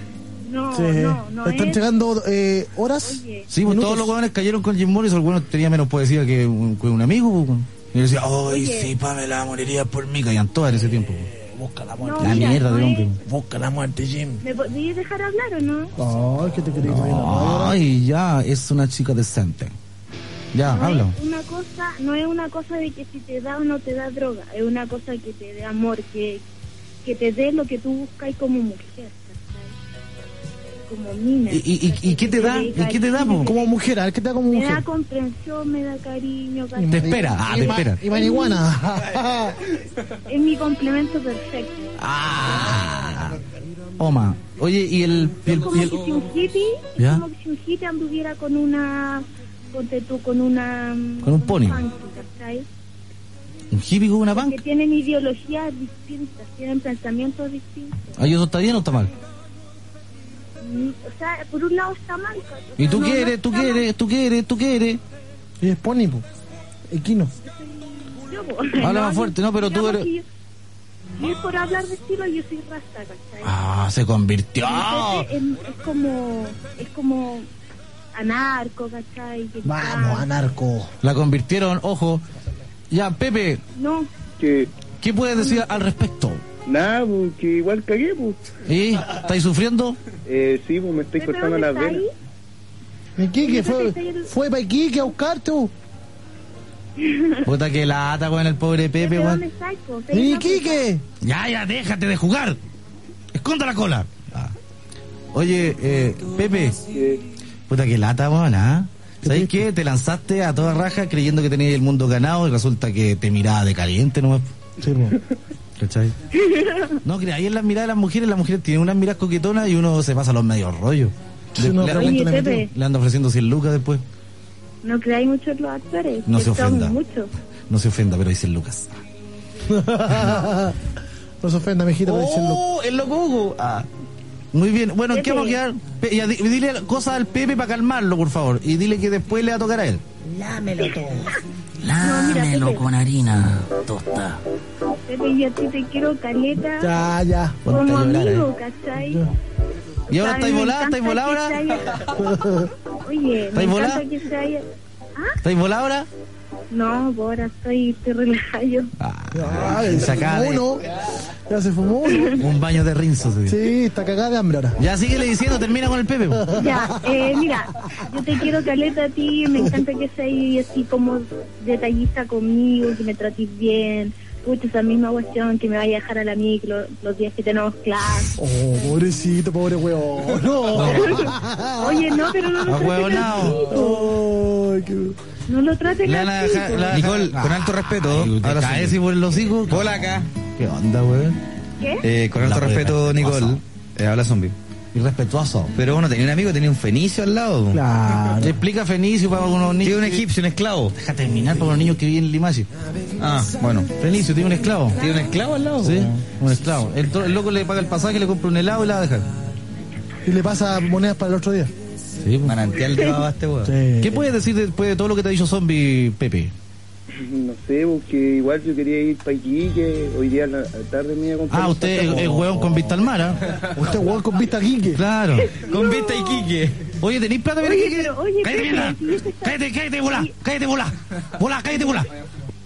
No, Sí. no, no Le están es... llegando eh, horas. pues, Sí, pues, todos los hueones cayeron con Jim Morrison, el bueno tenía menos poesía que un, que un amigo, po. Y yo decía, ay, sí, Pamela, moriría por mí. Caían todas en ese tiempo. Busca la muerte. No, Eh, la mira, mierda de no hombre. Busca la muerte, Jim. ¿Me podías dejar hablar o no? Ay, ¿qué te quería que me diga? Ay, ya, es una chica decente. Ya, No habla. es una cosa, no es una cosa de que si te da o no te da droga, es una cosa que te dé amor, que, que te dé lo que tú buscas como mujer, ¿cachai? como mina. ¿Y, y, y, y qué te da? ¿Y qué te da, po? Como mujer, a ver qué te da como Me mujer. da comprensión, me da cariño, Te ¿cachai? espera, ah, te ma- espera. Y marihuana. Es mi complemento perfecto. Ah, Oma. Oye, y el. y Es el- como y que el- si un hippie, es ¿Ya? como que si un hippie anduviera con una, ponte tú, con una... Con un pony. punky, ¿cachai? ¿Un hippie con una Porque punk? tienen ideologías distintas, tienen pensamientos distintos. Ay, ¿eso está bien o está mal? Mm, O sea, por un lado está mal. ¿cachai? ¿Y tú No, no quieres, tú está mal. quieres, tú quieres, tú quieres? Y es pony, po. Equino. Yo, po. Habla más No, fuerte, no, pero tú digamos eres- que yo- Si es por hablar de estilo, yo soy rasta, ¿cachai? Ah, se convirtió. Entonces, em, es, es como... Es como... Anarco, ¿cachai? Que está- anarco. La convirtieron, ojo. Ya, Pepe, No, Que ¿qué puedes decir al respecto? nada, pues, que igual cagué, pues. ¿Y? ¿Estáis sufriendo? Eh, sí, pues me estoy Pepe, cortando ¿dónde las está venas. Iquique, fue, fue para Iquique a buscarte, po. Puta que lata, weón, el pobre Pepe, ¿de dónde weón. estáis, po? ¡Iquique! Ya, ya, déjate de jugar. Esconda la cola. Ah. Oye, eh, Pepe. Puta que lata, weón, ¿ah? ¿Sabes qué? Te lanzaste a toda raja creyendo que tenías el mundo ganado y resulta que te miraba de caliente nomás. Sí, weón. ¿Cachai? No, que ahí en las miradas de las mujeres, las mujeres tienen unas miradas coquetonas y uno se pasa los medios rollos. Sí, no, pero Oye, Pepe. le anda ofreciendo 100 lucas después. No creáis mucho en los actores. No se que son ofenda. mucho. No se ofenda, pero hay 100 lucas. no se ofenda, mijita, por decirlo. ¡Oh! ¡El loco Hugo! Ah. Muy bien. Bueno, ¿en ¿qué Pepe. vamos a quedar? Pe- ya, di- dile cosas al Pepe para calmarlo, por favor. Y dile que después le va a tocar a él. Lámelo todo. Lámelo Pepe. con Ah, harina, tosta. Pepe, yo a ti te quiero caleta. Ya, ya. Ponte Como a llorar, amigo, eh. ¿cachai? Y ahora Ay, estáis me volada, encanta estáis volada que se ahora. haya- Oye, me ¿Estáis volada? encanta que se haya... ¿Ah? ¿Estáis volada ahora? No, po, ahora estoy, estoy relajada yo. Ah. Ay, se Sacá de- fumó uno. Ya se fumó uno. Un baño de rinzo. se dice. Sí, está cagada de hambre ahora. Ya síguele diciendo, termina con el Pepe. po. Ya, eh, mira, yo te quiero caleta a ti, me encanta que seas así como detallista conmigo, que me trates bien. Pucha, esa misma cuestión que me vaya a dejar a la micro los días que tenemos clase. Oh, pobrecito, pobre huevón. No. Oye, no, pero no lo trates Ah, así. Ahueonao. Ay, qué- No lo trates Le van a así, dejar- po. le van a Nicole, dejar- con alto respeto, Ay, te ahora caes sí. y por el hocico. Hola acá. ¿Qué onda, weón? ¿Qué? Eh, con La alto respeto, poeta, ¿qué Nicole. eh, habla zombie. Irrespetuoso. Pero bueno, tenía un amigo, tenía un fenicio al lado. Te Claro. explica Fenicio para algunos niños. Tiene un que- egipcio, un esclavo. Deja terminar para los niños que viven en Limache. Ah, bueno. Fenicio tiene un esclavo. ¿Tiene un esclavo al lado? Sí, un esclavo. El, to- el loco le paga el pasaje, le compra un helado y la va a dejar. Y le pasa monedas para el otro día. Sí, pues. po. Manantial de baba este weón. Sí. ¿Qué puedes decir después de todo lo que te ha dicho Zombie, Pepe? No sé, porque igual yo quería ir para Iquique, hoy día a la tarde me iba a comprar Ah, un usted es, pasaje. es hueón con vista al mar, ¿ah? Usted huevón con vista quique. Claro. Con vista y Quique. Oye, ¿tenéis plata para Oye, que- pero, oye, cállate, Pepe, mierda! si esto está- Cállate, cállate, volá. Cállate, volá. Volá, cállate, volá.